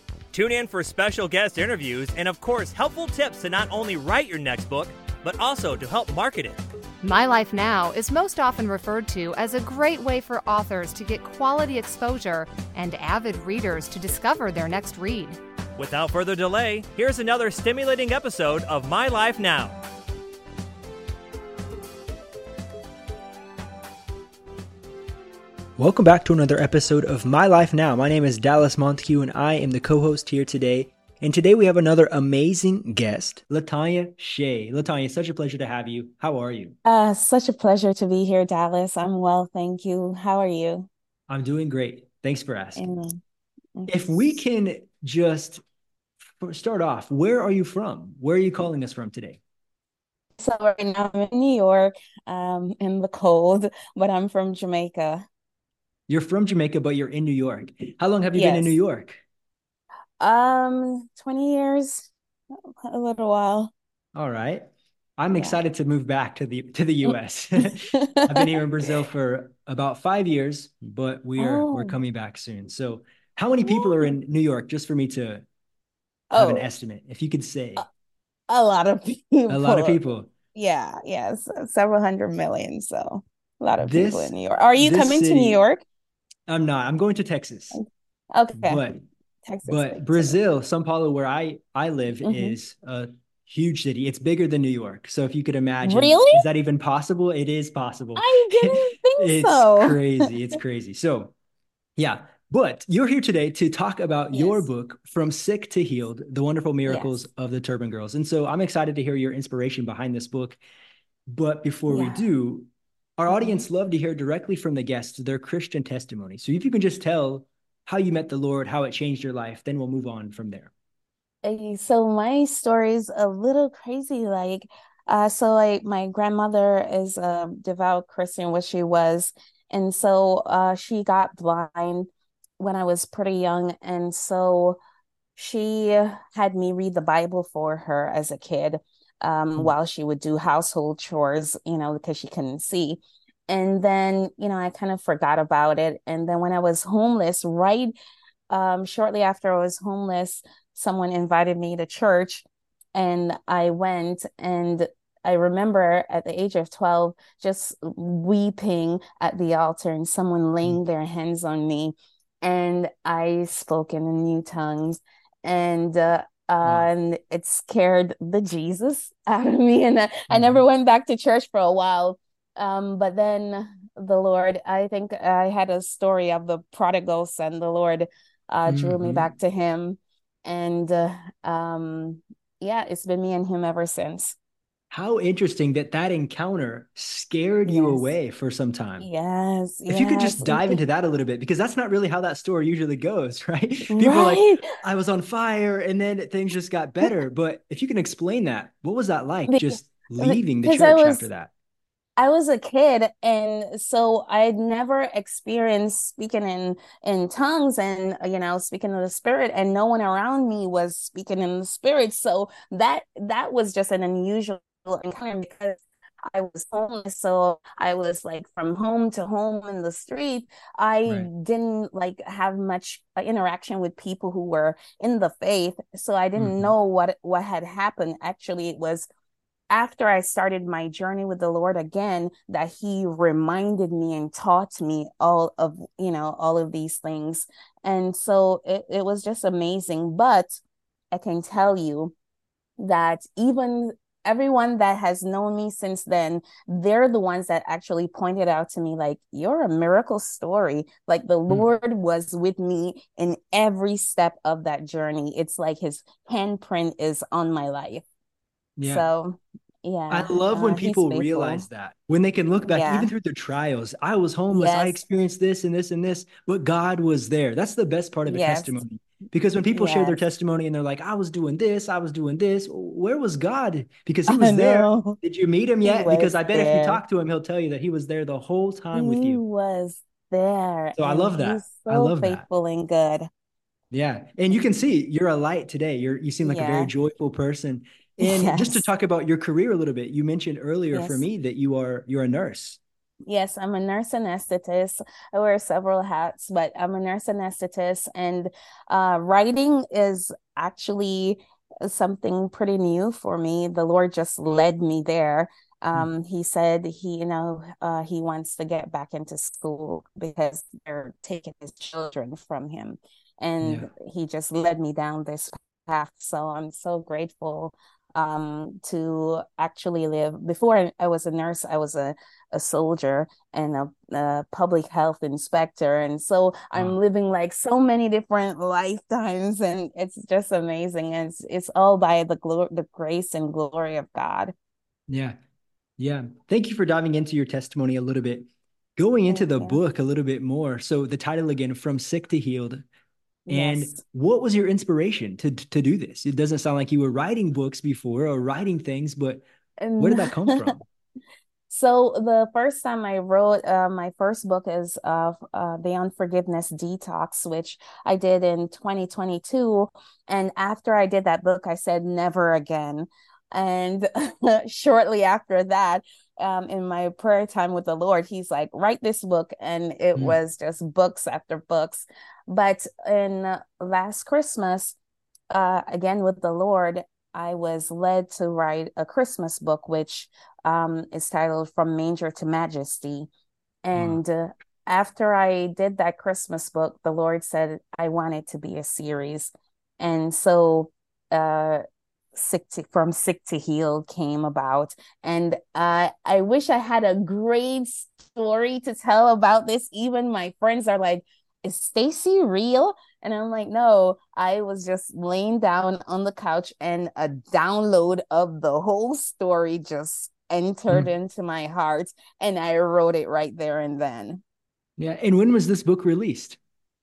Tune in for special guest interviews and, of course, helpful tips to not only write your next book, but also to help market it. My Life Now is most often referred to as a great way for authors to get quality exposure and avid readers to discover their next read. Without further delay, here's another stimulating episode of My Life Now. Welcome back to another episode of My Life Now. My name is Dallas Montague and I am the co host here today. And today we have another amazing guest, Latanya Shea. Latanya, such a pleasure to have you. How are you? Uh, such a pleasure to be here, Dallas. I'm well, thank you. How are you? I'm doing great. Thanks for asking. Amen. If we can just start off, where are you from? Where are you calling us from today? So right now I'm in New York, um, in the cold, but I'm from Jamaica. You're from Jamaica, but you're in New York. How long have you yes. been in New York? Um, 20 years, a little while. All right. I'm yeah. excited to move back to the to the US. I've been here in Brazil for about five years, but we are oh. we're coming back soon. So how many people are in New York? Just for me to have oh, an estimate, if you could say. A, a lot of people. A lot of people. Yeah, yes, several hundred million. So a lot of this, people in New York. Are you coming city, to New York? I'm not. I'm going to Texas. Okay. But Texas, but Brazil, São Paulo, where I I live, mm-hmm. is a huge city. It's bigger than New York. So if you could imagine, really, is that even possible? It is possible. I didn't think it's so. It's crazy. It's crazy. So, yeah, but you're here today to talk about yes. your book, From Sick to Healed The Wonderful Miracles yes. of the Turban Girls. And so I'm excited to hear your inspiration behind this book. But before yeah. we do, our mm-hmm. audience love to hear directly from the guests their Christian testimony. So if you can just tell how you met the Lord, how it changed your life, then we'll move on from there. So my story is a little crazy. Like, uh, so like my grandmother is a devout Christian, what she was, and so uh, she got blind when I was pretty young. And so she had me read the Bible for her as a kid um, mm-hmm. while she would do household chores, you know, because she couldn't see. And then, you know, I kind of forgot about it. And then when I was homeless, right um, shortly after I was homeless, someone invited me to church and I went and I remember at the age of 12 just weeping at the altar and someone mm. laying their hands on me and I spoke in new tongues, and uh, and it scared the Jesus out of me, and I, mm-hmm. I never mm-hmm. went back to church for a while. Um, but then the Lord, I think I had a story of the prodigal son. The Lord uh, drew mm-hmm. me back to Him, and uh, um, yeah, it's been me and Him ever since how interesting that that encounter scared yes. you away for some time. Yes. If yes. you could just dive into that a little bit, because that's not really how that story usually goes, right? People right. are like, I was on fire and then things just got better. But if you can explain that, what was that like just leaving the church was, after that? I was a kid and so I'd never experienced speaking in in tongues and you know speaking in the spirit and no one around me was speaking in the spirit so that that was just an unusual encounter because I was homeless, so I was like from home to home in the street. I right. didn't like have much uh, interaction with people who were in the faith, so I didn't mm-hmm. know what what had happened. Actually, it was after I started my journey with the Lord again that He reminded me and taught me all of you know all of these things, and so it, it was just amazing. But I can tell you that even everyone that has known me since then, they're the ones that actually pointed out to me, like, you're a miracle story. Like, the mm. Lord was with me in every step of that journey. It's like his handprint is on my life. Yeah. So, yeah. I love when uh, people realize that when they can look back, yeah. even through their trials. I was homeless. Yes. I experienced this and this and this, but God was there. That's the best part of a yes. testimony because when people yes. share their testimony and they're like, I was doing this, I was doing this, where was God? Because he was there. Did you meet him yet? Because I bet there. if you talk to him, he'll tell you that he was there the whole time he with you. He was there. So I love that. So I love faithful that. and good. Yeah. And you can see you're a light today. You're you seem like yeah. a very joyful person. And yes. just to talk about your career a little bit, you mentioned earlier yes. for me that you are you're a nurse. Yes, I'm a nurse anesthetist. I wear several hats, but I'm a nurse anesthetist, and uh, writing is actually something pretty new for me. The Lord just led me there. Hmm. Um, he said he, you know, uh, he wants to get back into school because they're taking his children from him, and yeah. he just led me down this path. So I'm so grateful um, to actually live. Before I was a nurse, I was a, a soldier and a, a public health inspector. And so I'm living like so many different lifetimes and it's just amazing. And it's, it's all by the glory, the grace and glory of God. Yeah. Yeah. Thank you for diving into your testimony a little bit. Going into the book a little bit more. So the title again, From Sick to Healed, and yes. what was your inspiration to to do this? It doesn't sound like you were writing books before or writing things, but where did that come from? so the first time I wrote uh, my first book is uh, uh, the Unforgiveness Detox, which I did in 2022. And after I did that book, I said never again. And shortly after that, um, in my prayer time with the Lord, He's like, write this book. And it mm. was just books after books. But in last Christmas, uh, again with the Lord, I was led to write a Christmas book, which um, is titled From Manger to Majesty. And uh, after I did that Christmas book, the Lord said I want it to be a series. And so uh, sick to, from sick to heal came about and uh, i wish i had a great story to tell about this even my friends are like is stacy real and i'm like no i was just laying down on the couch and a download of the whole story just entered mm. into my heart and i wrote it right there and then yeah and when was this book released